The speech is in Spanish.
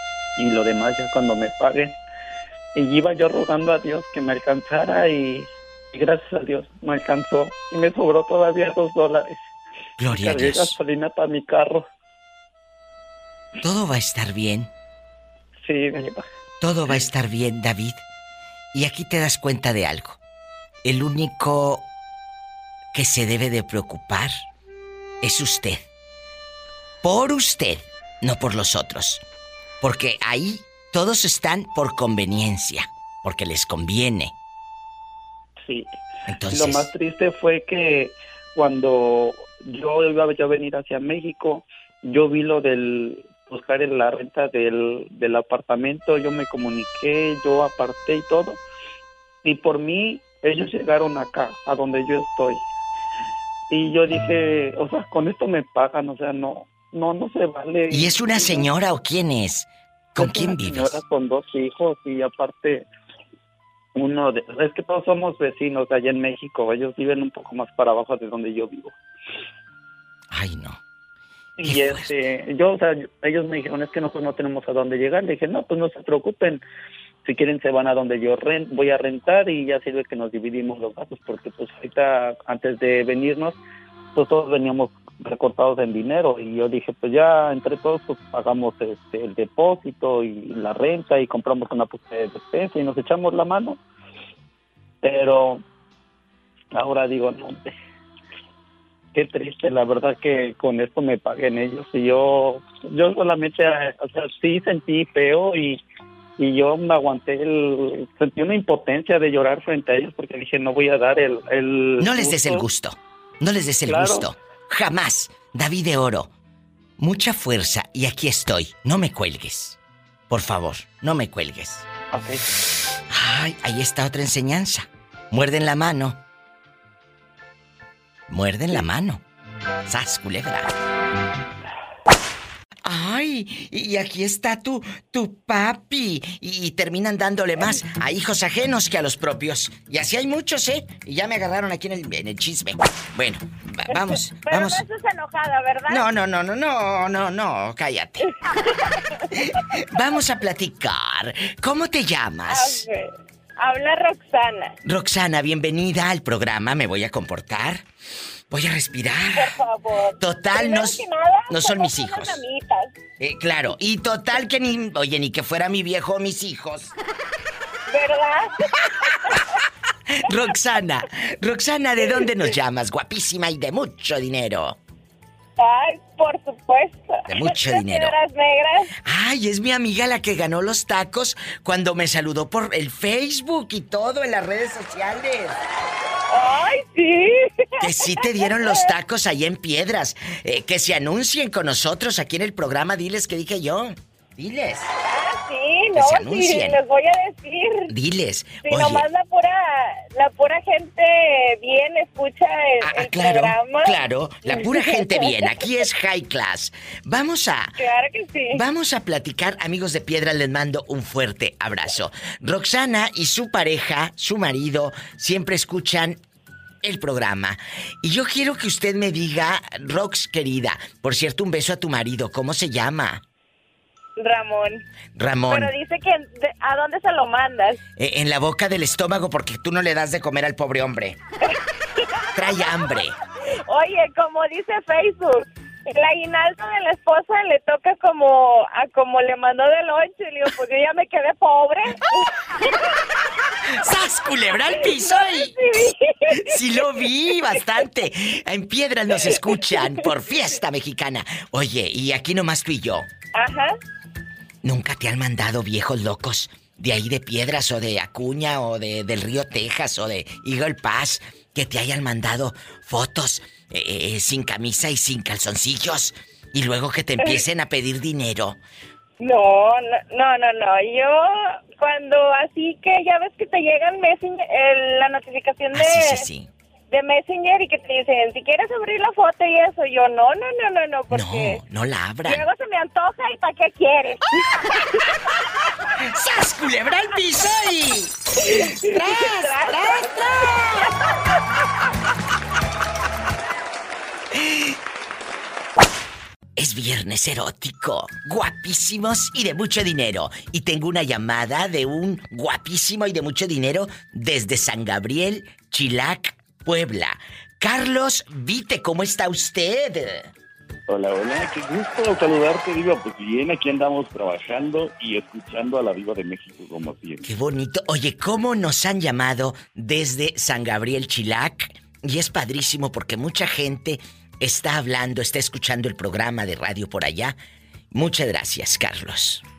y lo demás ya cuando me paguen. Y iba yo rogando a Dios que me alcanzara y, y gracias a Dios me alcanzó y me sobró todavía dos dólares. Gloria a Dios. gasolina para mi carro. Todo va a estar bien. Sí. Todo va a estar bien, David. Y aquí te das cuenta de algo. El único que se debe de preocupar es usted. Por usted, no por los otros. Porque ahí todos están por conveniencia, porque les conviene. Sí. Entonces- Lo más triste fue que cuando yo iba a venir hacia México, yo vi lo del buscar en la renta del, del apartamento, yo me comuniqué, yo aparté y todo. Y por mí, ellos llegaron acá, a donde yo estoy. Y yo dije, o sea, con esto me pagan, o sea, no, no, no se vale. ¿Y es una señora o quién es? ¿Con Es quién una vives? señora con dos hijos y aparte uno de... Es que todos somos vecinos allá en México. Ellos viven un poco más para abajo de donde yo vivo. Ay, no. Y este, yo, o sea, ellos me dijeron, es que nosotros no tenemos a dónde llegar. Le dije, no, pues no se preocupen. Si quieren se van a donde yo ren- voy a rentar y ya sirve que nos dividimos los gastos porque pues ahorita antes de venirnos pues todos veníamos recortados en dinero y yo dije pues ya entre todos pues pagamos este, el depósito y la renta y compramos una puesta de despensa y nos echamos la mano pero ahora digo no qué triste la verdad que con esto me paguen ellos y yo yo solamente o sea sí sentí feo y y yo me aguanté el sentí una impotencia de llorar frente a ellos porque dije no voy a dar el, el No les des el gusto. No les des el Claro. gusto. Jamás. David de Oro. Mucha fuerza y aquí estoy. No me cuelgues. Por favor, no me cuelgues. Ay, ahí está otra enseñanza. Muerden la mano. Muerden la mano. Sas, culebra. Ay, y aquí está tu, tu papi. Y, y terminan dándole más a hijos ajenos que a los propios. Y así hay muchos, ¿eh? Y ya me agarraron aquí en el, en el chisme. Bueno, va- vamos, Pero vamos. no estás enojada, ¿verdad? No, no, no, no, no, no, no, cállate. Vamos a platicar. ¿Cómo te llamas? Habla Roxana, Roxana, bienvenida al programa. Me voy a comportar. Voy a respirar. por favor. Total, no, nada, no son mis hijos. Eh, claro, y total que ni. Oye, ni que fuera mi viejo o mis hijos. ¿verdad? Roxana, Roxana, ¿de dónde nos llamas? Guapísima y de mucho dinero. Ay, por supuesto. De mucho dinero. negras. Ay, es mi amiga la que ganó los tacos cuando me saludó por el Facebook y todo en las redes sociales. Ay, sí. Que sí te dieron los tacos ahí en piedras. Eh, que se anuncien con nosotros aquí en el programa. Diles que dije yo. Diles. Ah, sí, Que no, se sí, les voy a decir. Diles. Sí, Oye, nomás la pura, la pura gente bien escucha el, el ah, claro, programa. claro. La pura gente bien. Aquí es high class. Vamos a. Claro que sí. Vamos a platicar, amigos de piedra, les mando un fuerte abrazo. Roxana y su pareja, su marido, siempre escuchan el programa. Y yo quiero que usted me diga, Rox querida, por cierto, un beso a tu marido, ¿cómo se llama? Ramón. Ramón. Pero dice que a dónde se lo mandas. Eh, en la boca del estómago porque tú no le das de comer al pobre hombre. Trae hambre. Oye, como dice Facebook, el aguinaldo de la esposa le toca como a como le mandó del lonche. Le digo, pues yo ya me quedé pobre. ¡Sas, culebra al piso! y- Sí lo vi bastante. En piedras nos escuchan por fiesta mexicana. Oye, y aquí nomás tú y yo. Ajá. ¿Nunca te han mandado viejos locos de ahí de Piedras o de Acuña o de, del río Texas o de Eagle Pass que te hayan mandado fotos eh, eh, sin camisa y sin calzoncillos y luego que te empiecen a pedir dinero? No, no, no, no, no. Yo cuando así que ya ves que te llega el Messenger, el- la notificación de, Ah, sí, sí, sí. de Messenger y que te dicen, si quieres abrir la foto y eso, yo no, no, no, no, no, porque No la abran. luego se me antoja y ¿para qué quieres? ¡Sas, culebra al piso y... ¡Tras, tras, tras! Es viernes erótico, guapísimos y de mucho dinero. Y tengo una llamada de un guapísimo y de mucho dinero desde San Gabriel, Chilac, Puebla. Carlos Vite, ¿cómo está usted? Hola, hola, qué gusto saludarte, Diva. Pues bien, aquí andamos trabajando y escuchando a la Diva de México como siempre. Qué bonito. Oye, ¿cómo nos han llamado desde San Gabriel Chilac? Y es padrísimo porque mucha gente está hablando, está escuchando el programa de radio por allá. Muchas gracias, Carlos.